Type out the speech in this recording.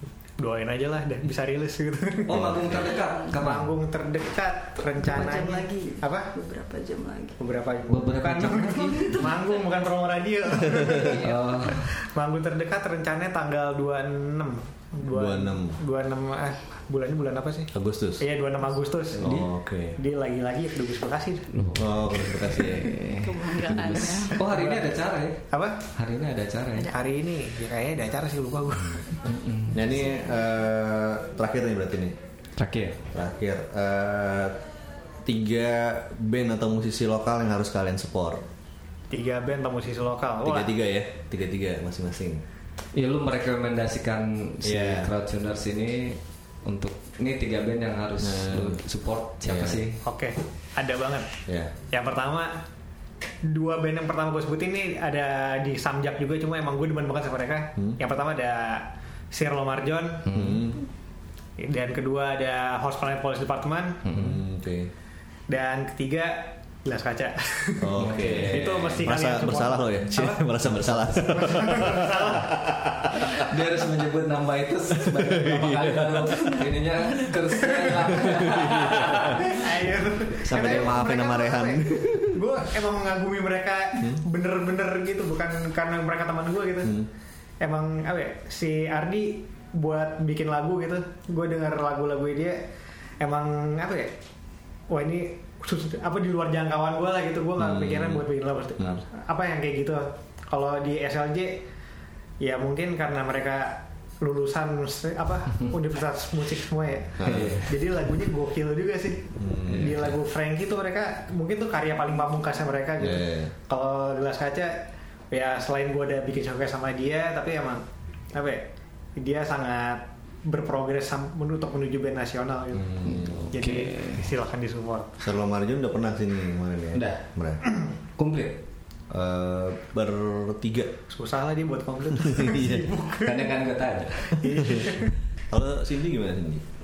doain aja lah dan bisa rilis gitu. oh manggung terdekat kapan Panggung terdekat rencananya jam lagi. Nah, apa? beberapa jam lagi Beberapa Beberapa bukan jam. manggung bukan promo radio. Oh, manggung terdekat rencananya tanggal 26. Dua- 26. 26 eh bulannya bulan apa sih? Agustus. Iya 26 Agustus. Di Oh, Oke. dia lagi-lagi Kedubes Bekasi. Oh, konspirasi ya. kebanggaan ya. Oh hari ini ada acara ya? Apa? Hari ini ada acara ya? Hari ini ya kayaknya ada acara sih lupa gue. Nah ini eh, terakhir nih berarti nih. Terakhir. Terakhir eh, tiga band atau musisi lokal yang harus kalian support. Tiga band atau musisi lokal. Wah, Tiga tiga ya, tiga tiga masing-masing. Ya lu merekomendasikan si Iya. crowdtuners ini untuk ini tiga band yang harus Nah. lu support Iya. siapa sih? Oke, ada banget. Ya. Yang pertama dua band yang pertama gue sebutin nih ada di Samjak juga cuma emang gue demen banget sama mereka. Hmm. Yang pertama ada Sirlo Marjon Hmm. dan kedua ada Horse Planet Police Department Hmm, Oke. dan ketiga Gelas Kaca. Oke. Itu mesti merasa kalian support. bersalah loh ya. Cie, merasa bersalah. Dia harus menyebut nama itu sebanyak berapa kali kalau ininya kursinya hilang. Ayo. Sampai dia Karena maafin mereka sama tuh Rehan. apa ya, Gue emang mengagumi mereka bener-bener gitu, bukan karena mereka teman gue gitu. Hmm. Emang apa ya, si Ardi buat bikin lagu gitu, gue denger lagu-lagu dia emang apa ya, wah ini sus- apa di luar jangkauan gue lah gitu, gue nggak kepikiran buat bikin lagu Hmm. apa yang kayak gitu. Kalau di SLJ ya mungkin karena mereka lulusan mus- apa universitas musik semua ya Iya. jadi lagunya gokil juga sih Hmm, di lagu Frankie tuh mereka mungkin tuh karya paling pamungkasnya mereka gitu Iya, iya. kalau gelas kaca ya selain gue ada bikin showcase sama dia tapi emang apa ya, dia sangat berprogres sam- men- untuk menuju band nasional gitu Hmm, jadi silahkan disupport Sherlock Marjun udah pernah sini kemarin ya. Udah. Pernah. Komplit. Eh, bertiga. susah lah dia buat komplit Iya. Kadang kan gue tanya. Kalau Cindy gimana Cindy?